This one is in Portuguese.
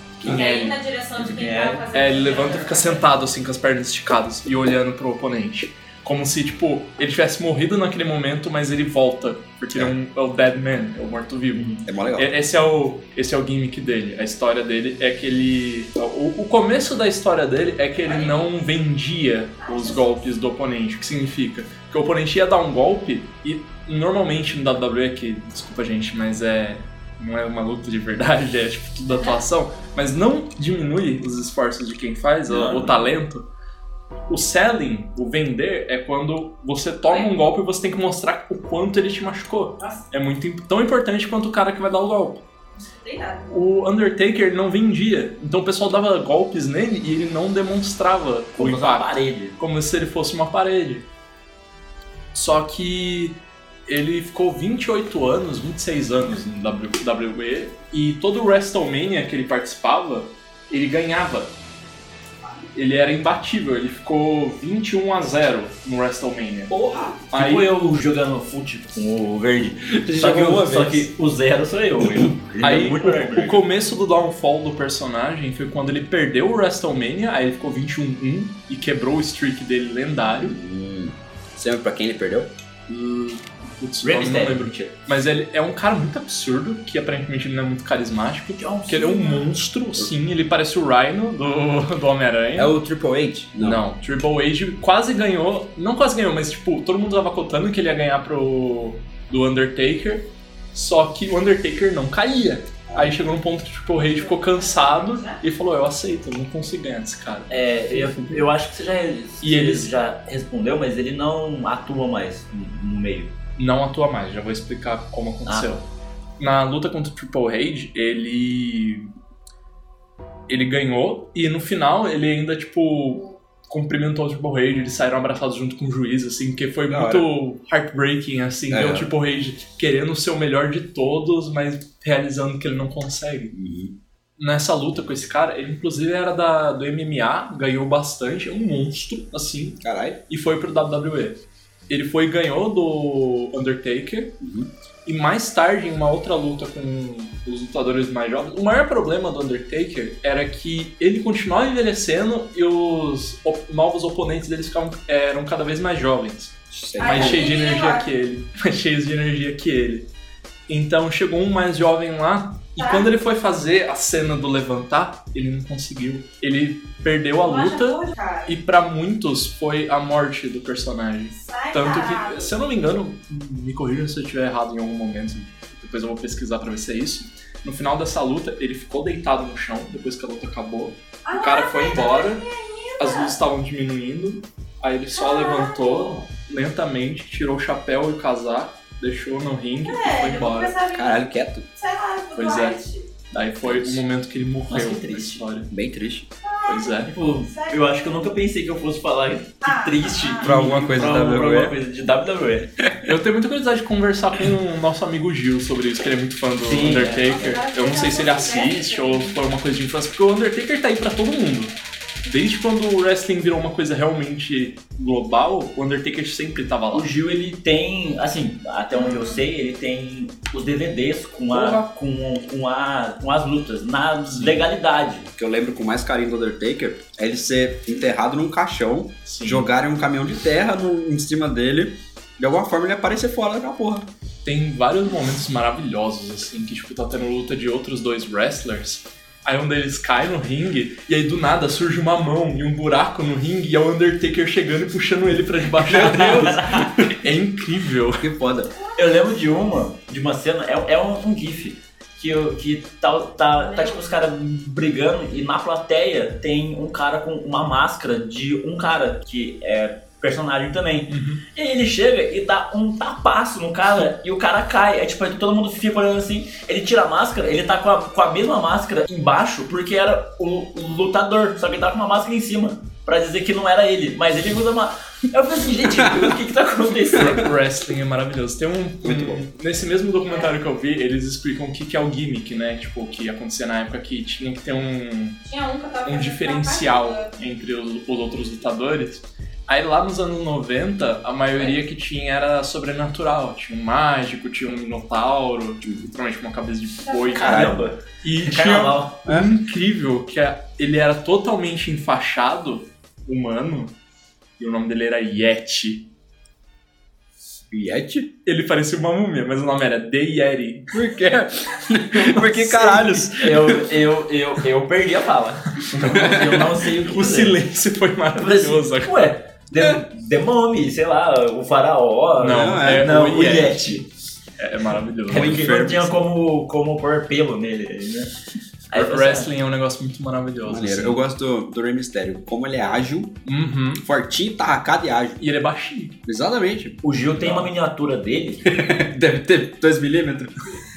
E aí, na direção de quem tá fazendo. É, ele levanta e fica sentado assim com as pernas esticadas e olhando pro oponente. Como se, tipo, ele tivesse morrido naquele momento, mas ele volta. Porque ele é, um- é o dead man, é o morto-vivo. é mó legal. E- Esse é, o, esse é o gimmick dele. A história dele é que ele. O, o começo da história dele é que ele não vendia os golpes do oponente. O que significa? Que o oponente ia dar um golpe e normalmente no WWE, que, desculpa gente, mas é. Não é uma luta de verdade, é tipo tudo atuação. Mas não diminui os esforços de quem faz, o- o talento. O selling, o vender, é quando você toma um golpe e você tem que mostrar o quanto ele te machucou Nossa, é muito imp- tão importante quanto o cara que vai dar o golpe. não tem nada. O Undertaker não vendia, então o pessoal dava golpes nele e ele não demonstrava o Como uma impacto, parede. como se ele fosse uma parede. Só que ele ficou 28 anos, 26 anos no WWE e todo o WrestleMania que ele participava, ele ganhava. Ele era imbatível, ele ficou 21 a 0 no WrestleMania. Porra! Aí- Tipo eu jogando fute com o verde. Só que, jogou uma eu, só vez. que o zero sou eu. eu Aí, muito melhor que o, o ele. começo do downfall do personagem foi quando ele perdeu o WrestleMania, aí ele ficou 21-1 e quebrou o streak dele lendário. Hum, Hum. Você lembra pra quem ele perdeu? Putz, o Rey nome não Mysterio. lembro. Mas ele é um cara muito absurdo, que aparentemente ele não é muito carismático, que ele é um monstro, sim, ele parece o Rhino do, do Homem-Aranha. É o Triple H? Não. Triple H quase ganhou, não quase ganhou, mas tipo, todo mundo tava cotando que ele ia ganhar pro do Undertaker, só que o Undertaker não caía. Aí chegou um ponto que o Triple H ficou cansado e falou: Eu aceito, eu não consigo ganhar desse cara. É, eu, eu acho que você já, E eles- já respondeu, mas ele não atua mais no, no meio. Não atua mais, já vou explicar como aconteceu. Ah. Na luta contra o Triple H, ele. Ele ganhou e no final ele ainda, tipo, cumprimentou o Triple H, eles saíram abraçados junto com o juiz, assim, que foi Da muito heartbreaking, assim, É. ver o Triple H querendo ser o melhor de todos, mas realizando que ele não consegue. Uhum. Nessa luta com esse cara, ele inclusive era da, do MMA, ganhou bastante, é um monstro, assim, Caralho. e foi pro WWE. Ele foi e ganhou do Undertaker. Uhum. E mais tarde, em uma outra luta com os lutadores mais jovens, o maior problema do Undertaker era que ele continuava envelhecendo e os op- novos oponentes deles ficavam, eram cada vez mais jovens. Sei. Ai, Mais ai. cheios de energia ai. que ele. Mais cheios de energia que ele. Então chegou um mais jovem lá. E Tá. quando ele foi fazer a cena do levantar, ele não conseguiu. Ele perdeu a Não acha luta. nojo, cara? E pra muitos foi a morte do personagem. Sai, Tanto cara. que, se eu não me engano, me corrija se eu estiver errado em algum momento, depois eu vou pesquisar pra ver se é isso. No final dessa luta, ele ficou deitado no chão, depois que a luta acabou. Ah, O cara foi tá, mas embora, não tem as luzes estavam diminuindo, aí ele só Ah. Caralho. levantou lentamente, tirou o chapéu e o casaco, deixou no ringue e ainda. foi É, eu vou embora. começar a vir- Caralho, quieto. Sei lá, pro Pois é. Dwight. Daí foi o momento que ele Nossa, morreu que na triste. história. Bem triste. Pois é. Tipo, eu acho que eu nunca pensei que eu fosse falar que Ah, triste. ah. Pra alguma coisa pra, um, da pra WWE. alguma coisa de WWE. Eu tenho muita curiosidade de conversar com o nosso amigo Gil sobre isso, que ele é muito fã do Sim, Undertaker. é. Eu não sei se ele assiste ou foi uma coisa de infância, porque o Undertaker tá aí pra todo mundo. Desde quando o wrestling virou uma coisa realmente global, o Undertaker sempre tava O lá. Gil, ele tem, assim, até onde eu sei, ele tem os DVDs com, a, com, com, a, com as lutas, na legalidade. O que eu lembro com mais carinho do Undertaker é ele ser enterrado num caixão, Sim. jogarem um caminhão de terra no- em cima dele. De alguma forma ele aparecer fora daquela porra. Tem vários momentos maravilhosos, assim, que tipo, tá tendo luta de outros dois wrestlers. Aí um deles cai no ringue e aí do nada surge uma mão e um buraco no ringue e é o Undertaker chegando e puxando ele pra debaixo da Deus. É incrível. Que foda. Eu lembro de uma, de uma cena, é, é um, um gif. Que, eu- que tá, tá, tá tipo os caras brigando e na plateia tem um cara com uma máscara de um cara que é personagem também. E aí ele chega e dá um tapaço no cara e o cara cai. É tipo, aí todo mundo fica olhando assim. Ele tira a máscara, ele tá com a, com a mesma máscara embaixo porque era o, o lutador, só que ele tá com uma máscara em cima. Pra dizer que não era ele, mas ele usa uma. Eu falei assim, gente, o que que tá acontecendo? Wrestling é maravilhoso. Tem um, Muito um- bom. Nesse mesmo documentário que eu vi, eles explicam o que, que é o gimmick, né? Tipo, o que acontecia na época que tinha que ter um, Tinha um que eu tava um fazendo diferencial propaganda. entre os, os outros lutadores. Aí lá nos anos 90, a maioria que tinha era sobrenatural. Tinha um mágico, tinha um minotauro, tinha literalmente uma cabeça de boi. Caramba, E tinha carnaval. É incrível que a- ele era totalmente enfaixado, humano, e o nome dele era Yeti. Yeti? Ele parecia uma múmia, mas o nome era The Yeti. Por quê? Por que caralhos? Eu, eu, eu, eu perdi a fala. Então, Eu não sei o que O dizer. silêncio foi Eu falei assim, maravilhoso. Ué, de- demônio, sei lá, o faraó. Não, Não, é, é- Não, o Yeti. É, é maravilhoso. É porque não inferno. tinha como, como pôr pelo nele, né? Aí eu falei assim, Wrestling é um negócio muito maravilhoso. Maneiro. assim. Eu gosto do, do Rey Mysterio. Como ele é ágil, Uhum. fortinho, tarracado e ágil. E ele é baixinho. Exatamente. "Ah, O Gil tem uma miniatura dele. Deve ter 2 milímetros.